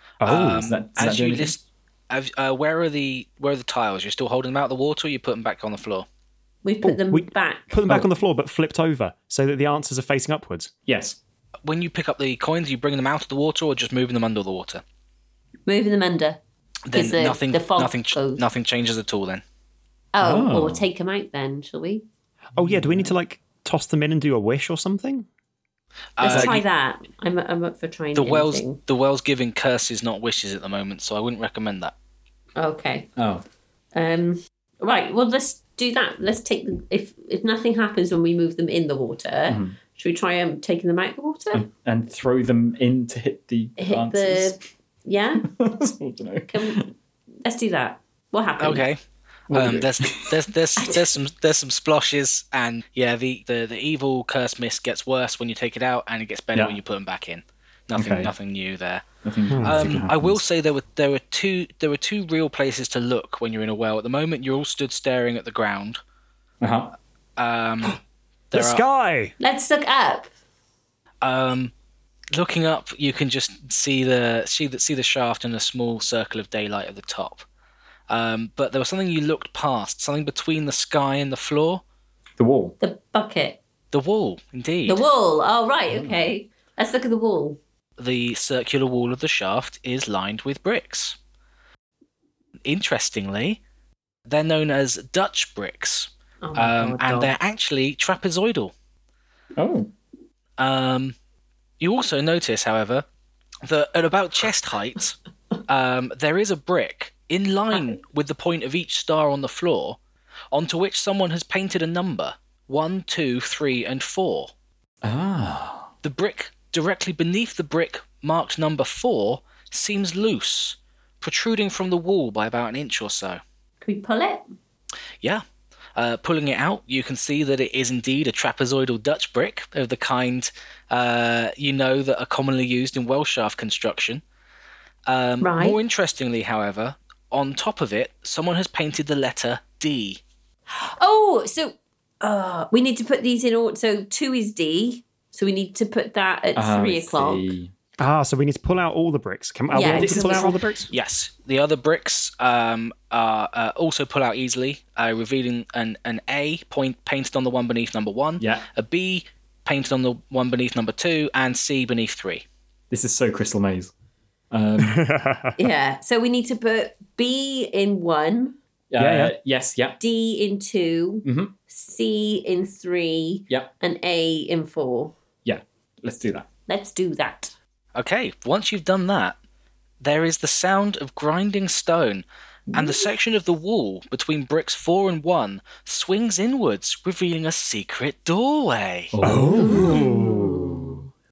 Oh, Um, does that- does that as do you anything? list, have- uh, where are the where are the tiles? You're still holding them out of the water. or You put them back on the floor. We put them Oh, we- back. put them back on the floor, but flipped over so that the answers are facing upwards. Yes. when you pick up the coins, you bring them out of the water or just moving them under the water. Moving them under. Then Is the- nothing, the fog nothing, ch- goes- nothing changes at all. Then Oh, Oh. or take them out then, shall we? Oh yeah, do we need to like toss them in and do a wish or something? Let's Uh, try you- that. I'm, I'm up for trying the wells, anything. the wells giving curses, not wishes, at the moment. So I wouldn't recommend that. Okay. Oh. Um, right. Well, let's do that. Let's take them. If, if nothing happens when we move them in the water, should we try um, taking them out of the water? Oh. And, and throw them in to hit the Hit answers. the. Yeah? Um, The... Can we- let's do that. What happened? Okay. Um, there's there's there's there's some there's some splashes and yeah the, the, the evil curse mist gets worse when you take it out and it gets better Yeah. when you put them back in. nothing, Okay. nothing new there. Nothing Um, particular I will Hmm. happens. say there were there were two there were two real places to look when you're in a well. At the moment, you're all stood staring at the ground. Uh-huh. Um, The there are- sky. Let's look up. um, looking up, you can just see the see the see the shaft and a small circle of daylight at the top. Um, but there was something you looked past, something between the sky and the floor, The wall. The bucket. the wall, indeed, The wall. Oh, right. Okay. Let's look at the wall. the circular wall of the shaft is lined with bricks. Interestingly, they're known as Dutch bricks, Oh, my um, God, and God. they're actually trapezoidal. Oh. Um, you also notice, however, that at about chest height, um, there is a brick in line with the point of each star on the floor, onto which someone has painted a number one, two, three, and four. Ah. The brick directly beneath the brick marked number four seems loose, protruding from the wall by about an inch or so. Can we pull it? Yeah. Uh, pulling it out, you can see that it is indeed a trapezoidal Dutch brick of the kind uh, you know that are commonly used in well shaft construction. Um, Right. More interestingly, however, on top of it, someone has painted the letter D. Oh, so uh, we need to put these in order. So two is D. So we need to put that at Ah, three I o'clock. see. Ah, so we need to pull out all the bricks. Can are we Yeah. able This to is pull the out all the bricks? Yes, the other bricks um, are uh, also pull out easily, uh, revealing an, an A point painted on the one beneath number one, Yeah. a B painted on the one beneath number two, and C beneath three. This is so Crystal Maze. Um, Yeah. So we need to put B in one, Yeah, uh, yeah. Yes, yeah. D in 2 Mm-hmm. Mhm. C in three, Yeah. and A in four. Yeah. Let's do that. Let's do that. Okay, once you've done that, there is the sound of grinding stone, and the section of the wall between bricks four and one swings inwards, revealing a secret doorway. Oh.